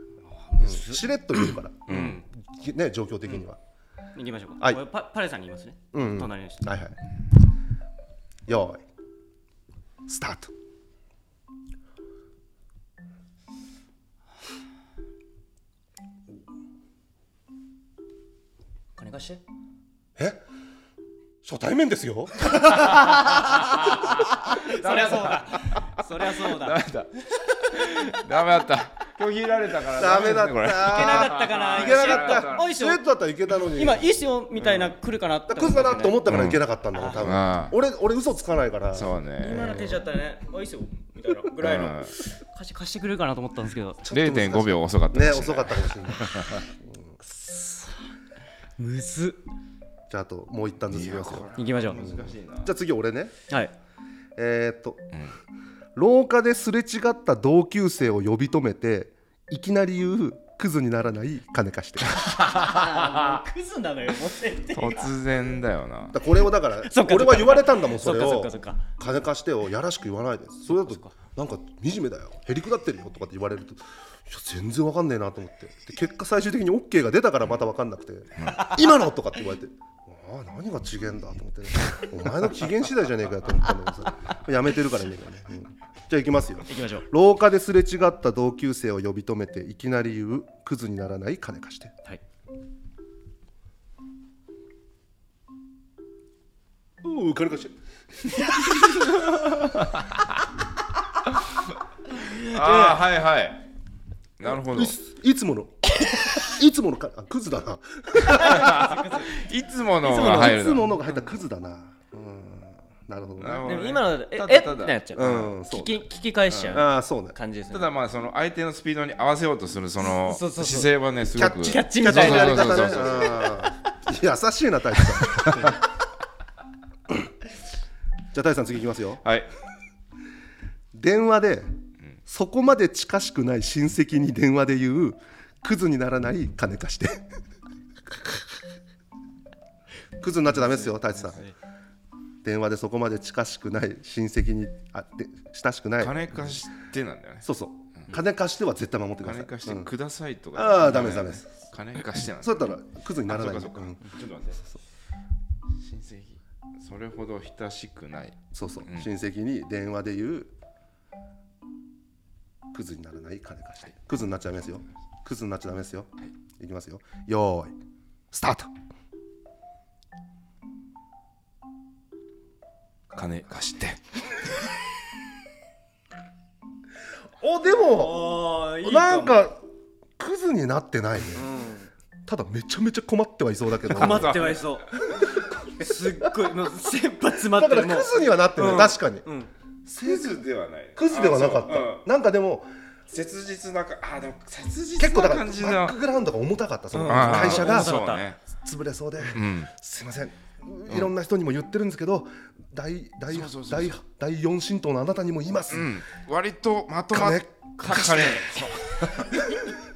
しれっと言うから、うんきね状況的には、行きましょうか、はいこれパパレさんに言いますね、うんうん隣の人はいはいよーいスタート金貸してえ初対面ですよそりゃそうだそりゃそうだダメだダメだった拒否られたからダメだったですねこれいけなかったかないけなかったおいししょれっとだったらいけたのに今いいっすよみたいな来るかなってクズだなと思っったからいけなかったんだろう、多う分、ん俺俺嘘つかないからそうた今ねの手じゃったらねおいっすよみたいなぐらいの貸し貸してくれるかなと思ったんですけど0.5秒遅かったねです遅かったかもしれないむずじゃああともう一旦ずついきますよっいきましょう難しいなじゃあ次俺ねはいえー、っと、廊下ですれ違った同級生を呼び止めていきなり言うクズにならない金貸 してだクズなのよ持ってって突然だよなからこれをだから そっか俺は言われたんだもんそそっれかそっをかそっか金貸してをやらしく言わないですそれだとそっかそっなんか惨めだよへりくだってるよとかって言われるといや全然わかんねえなと思ってで結果最終的に OK が出たからまたわかんなく て今のとかって言われてああ何が機嫌だと思って、お前の機嫌次第じゃねえかよと思ったんだけどさやめてるからね今ね、うんじゃあ行きますよいきましょう廊下ですれ違った同級生を呼び止めていきなり言うクズにならない金貸してはいおお金貸してああはいはいなるほどいついつも のいつものかあクズだないつものいつもがの入るいだつものが入ったクズだなうんなるほどなるほねどねでも今のだとえただえってただなっちゃううんそう聞き聞き返しちゃうああそうね感じですたねだまあその相手のスピードに合わせようとするそのそうそうそう姿勢はねすキごャッくチキャッチみたいなやり方ねそうそうそうそううん優しいな大地さん じゃあ大地さん次いきますよはい電話でそこまで近しくない親戚に電話で言うクズにならない金貸 してクズになっちゃダメですよ太一さん電話でそこまで近しくない親戚にあって親しくない金貸してなんだよねそうそう金貸しては絶対守ってください金貸してうんくださいとかああダメですダメです金貸してなんだそうだったらクズにならそなういかそうか、うんちょっと待って親戚それほど親しくないそうそう、うん親戚に電話で言うクズにならない金貸して、クズになっちゃダメですよクズになっちゃダメですよ、い、きますよよーいスタート金貸しておでもああいいなんかクズになってないね、ただめちゃめちゃ困ってはいそうだけど困ってはいそうすっごいもう切羽詰まだっかてらるもうクズにはなってるの、うん確かにうんクズではないクズではなかっあた、そううんなんかでも切実なかあでも切結実構なだからバ感じッのクグラウンドが重たかったそのうん会社あがーそうね潰れそうで、うんすいませんいろんな人にも言ってるんですけど、第第そうそうそう第第四神道のあなたにも言います、うん割とまとまっ金た金